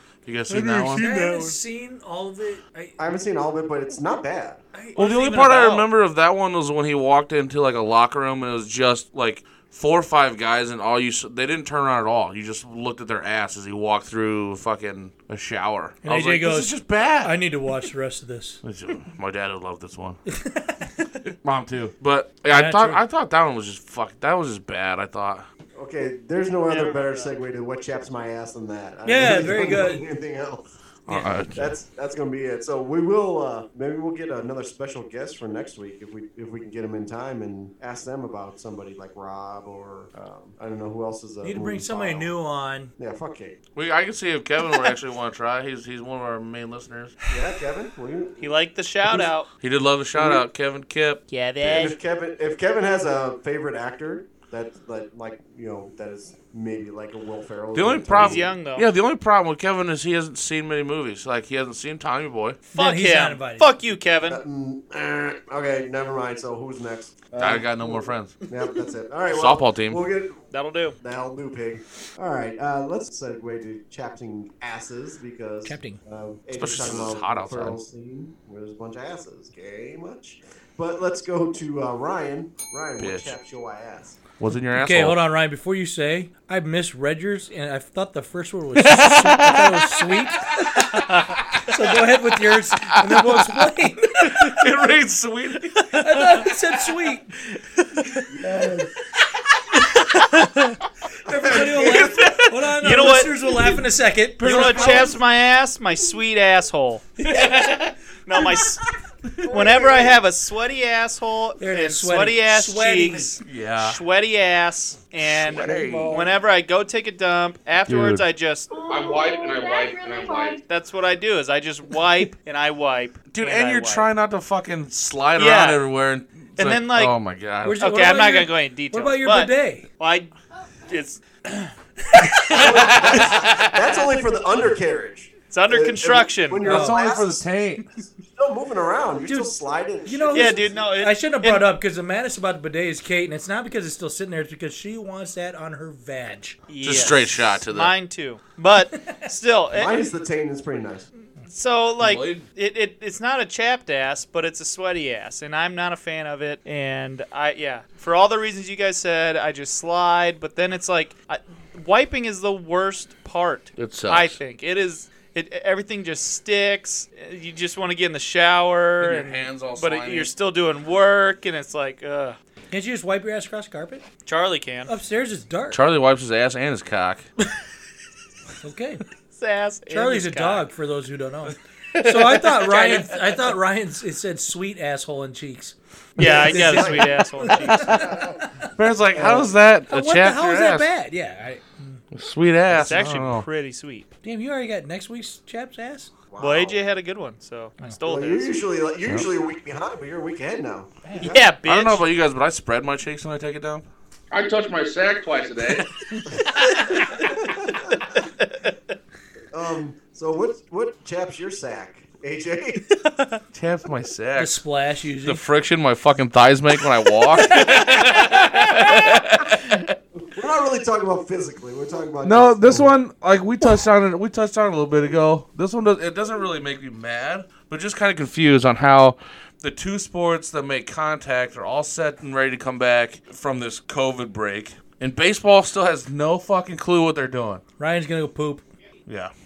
You guys seen that one? I haven't seen all of it. I, I haven't seen all of it, but it's not bad. Well, the only part I remember of that one was when he walked into like a locker room and it was just like four or five guys, and all you s- they didn't turn around at all. You just looked at their ass as he walked through fucking a shower. And I was AJ like, goes, "This is just bad." I need to watch the rest of this. My dad would love this one. Mom too. But yeah, I Yeah, thought true. I thought that one was just fuck. That was just bad. I thought. Okay, there's no other better segue to what chaps my ass than that. I Yeah, really very don't know good. Anything else? Yeah. That's that's gonna be it. So we will uh, maybe we'll get another special guest for next week if we if we can get them in time and ask them about somebody like Rob or um, I don't know who else is. A Need to bring movie somebody file. new on. Yeah, fuck Kate. We, I can see if Kevin would actually want to try. He's he's one of our main listeners. Yeah, Kevin. Will you? He liked the shout out. He did love the shout out, Kevin Kip. Kevin. And if Kevin if Kevin has a favorite actor, That like like you know that is maybe like a Will Ferrell. The only problem, Yeah, the only problem with Kevin is he hasn't seen many movies. Like he hasn't seen Tommy Boy. Fuck him. Fuck you, Kevin. Mm, eh, okay, never mind. So who's next? I got no more friends. Yep, that's it. All right, well, Softball team. We'll get That'll do. That'll do, pig. All right, uh, let's segue to chapting asses because Chapting. uh, Adrian's Especially talking since it's about hot the outside. Pearl Scene, where there's a bunch of asses. Okay, much. But let's go to uh, Ryan. Ryan, what Bitch. chaps your ass? What's in your asshole? Okay, hold on, Ryan. Before you say, I misread yours, and I thought the first one was, su- I thought it was sweet. so go ahead with yours, and then we'll explain. it reads sweet. I thought it said sweet. Everybody will laugh. Hold on, You know our what? listeners will laugh in a second. You know what chaps my ass? My sweet asshole. no, my. s- Whenever I have a sweaty asshole There it and is, sweaty. sweaty ass Sweaty. cheeks, Yeah. sweaty ass, and Sweaty. whenever I go take a dump, afterwards Dude. I just I wipe and I wipe and I wipe. That's what I do. Is I just wipe and I wipe. Dude, and, I you're wipe. trying not to fucking slide Yeah. around everywhere. And, it's And then, like- oh my god. Where's your- Okay, what I'm about not your- gonna go into detail. about your but, bidet? Well, I, it's That's only for the undercarriage. it's under Uh, construction. When you're That's only for the taint. still moving around. You're still sliding. You know, yeah, who's- dude. No, I it, shouldn't have brought up because the maddest about the bidet is Kate, and it's not because it's still sitting there. It's because she wants that on her vag. Just straight shot to the. mine too. But still, it- Mine is the taint is pretty nice. so like it, it, it's not a chapped ass, but it's a sweaty ass, and I'm not a fan of it. And I yeah, for all the reasons you guys said, I just slide. But then it's like I, wiping is the worst part. It sucks. I think it is. It, everything just sticks. You just want to get in the shower, And your and- hands all but it, slimy. you're still doing work, and it's like, ugh. Can't you just wipe your ass across the carpet? Charlie can. Upstairs it's dark. Charlie wipes his ass and his cock. Okay. His ass and Charlie's a his dog for those who don't know. So I thought Ryan, I thought Ryan's it said sweet asshole and cheeks. Yeah, I got a sweet asshole and Man's like, how's that? A what the chap hell your is that ass? bad? Yeah. I, Sweet ass. It's actually I don't know. pretty sweet. damn, you already got next week's chap's ass. Well, AJ had a good one, so I stole Well, you're his. usually like, you're usually a week behind, but you're a week ahead now. yeah, bitch. I don't know about you guys, but I spread my cheeks when I take it down. I touch my sack twice a day. Um. So what what chaps your sack, AJ? Tap my The sack. splash usually. The friction my fucking thighs make when I walk. We're not really talking about physically. We're talking about No, just- this one like we touched on it. We touched on it a little bit ago. This one does it doesn't really make me mad, but just kind of confused on how the two sports that make contact are all set and ready to come back from this COVID break, and baseball still has no fucking clue what they're doing. Ryan's gonna go poop. Yeah,